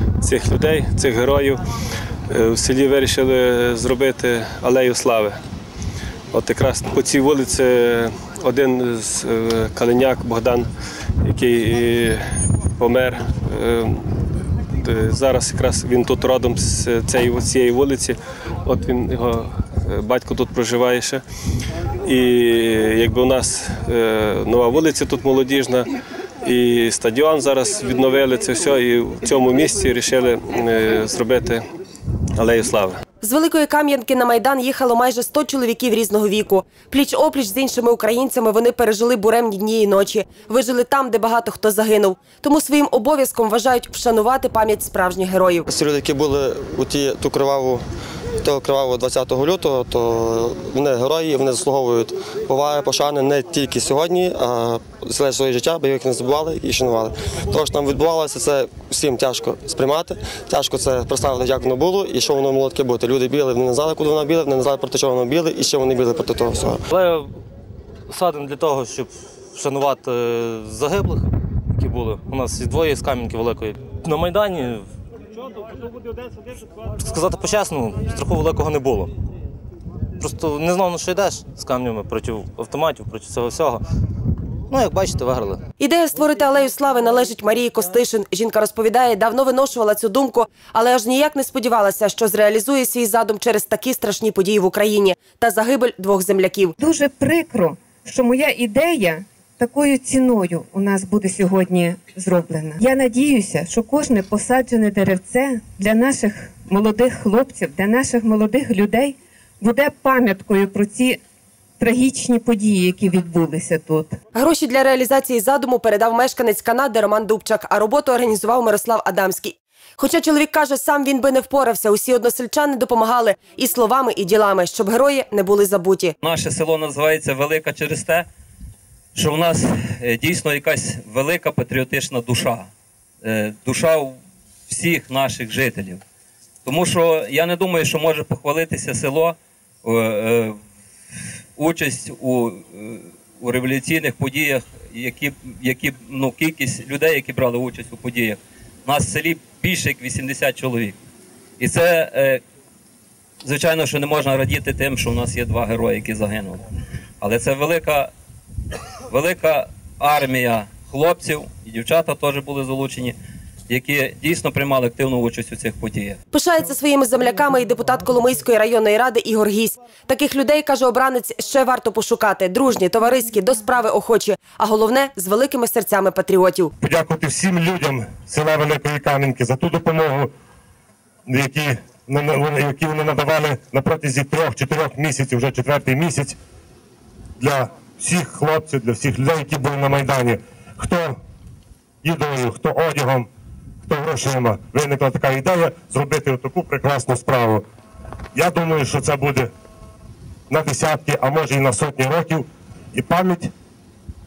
цих людей, цих героїв, е, в селі вирішили зробити алею слави. От якраз по цій вулиці один з е, Калиняк Богдан, який е, помер. е, Зараз якраз він тут родом з цієї, вулиці. От він його батько тут проживає ще. І якби у нас нова вулиця тут молодіжна, і стадіон зараз відновили це все, і в цьому місці вирішили зробити алею слави. З Великої Кам'янки на Майдан їхало майже 100 чоловіків різного віку. Пліч-опліч з іншими українцями вони пережили буремні дні і ночі. Вижили там, де багато хто загинув. Тому своїм обов'язком вважають вшанувати пам'ять справжніх героїв. Серед які були у ті ту криваву. Того кривавого 20 лютого, то вони герої, вони заслуговують поваги, пошани не тільки сьогодні, а все своє життя, бо їх не забували і шанували. Того, що там відбувалося, це всім тяжко сприймати. Тяжко це представити, як воно було і що воно могло таке бути. Люди біли, вони не знали, куди воно біле, вони не знали проти чого воно біле і ще вони біли проти того всього. Але садимо для того, щоб вшанувати загиблих, які були. У нас і двоє з Кам'янки Великої. На Майдані, сказати по-чесному, страху великого не було. Просто не знав, на що йдеш з камнями проти автоматів, проти цього всього. Ну, як бачите, виграли. Ідея створити алею слави належить Марії Костишин. Жінка розповідає, давно виношувала цю думку, але аж ніяк не сподівалася, що зреалізує свій задум через такі страшні події в Україні та загибель двох земляків. Дуже прикро, що моя ідея такою ціною у нас буде сьогодні зроблена. Я надіюся, що кожне посаджене деревце для наших молодих хлопців, для наших молодих людей буде пам'яткою про ці трагічні події, які відбулися тут. Гроші для реалізації задуму передав мешканець Канади Роман Дубчак, а роботу організував Мирослав Адамський. Хоча чоловік каже, сам він би не впорався, усі односельчани допомагали і словами, і ділами, щоб герої не були забуті. Наше село називається Велика через те, що в нас е, дійсно якась велика патріотична душа, Е, душа всіх наших жителів. Тому що я не думаю, що може похвалитися село е, участь у, у революційних подіях, які, які ну, кількість людей, які брали участь у подіях. У нас в селі більше як 80 чоловік. І це, звичайно, що не можна радіти тим, що у нас є два герої, які загинули. Але це велика, велика армія хлопців і дівчата теж були залучені, які дійсно приймали активну участь у цих подіях. Пишається своїми земляками і депутат Коломийської районної ради Ігор Гісь. Таких людей, каже обранець, ще варто пошукати. Дружні, товариські, до справи охочі, а головне з великими серцями патріотів. подякувати всім людям села Великої Кам'янки за ту допомогу, які, на- на- вони- які вони надавали на протязі трьох-чотирьох місяців, вже четвертий місяць, для всіх хлопців, для всіх людей, які були на Майдані. Хто їдою, хто одягом, хто грошима. Виникла така ідея зробити таку прекрасну справу. Я думаю, що це буде на десятки, а може і на сотні років. І пам'ять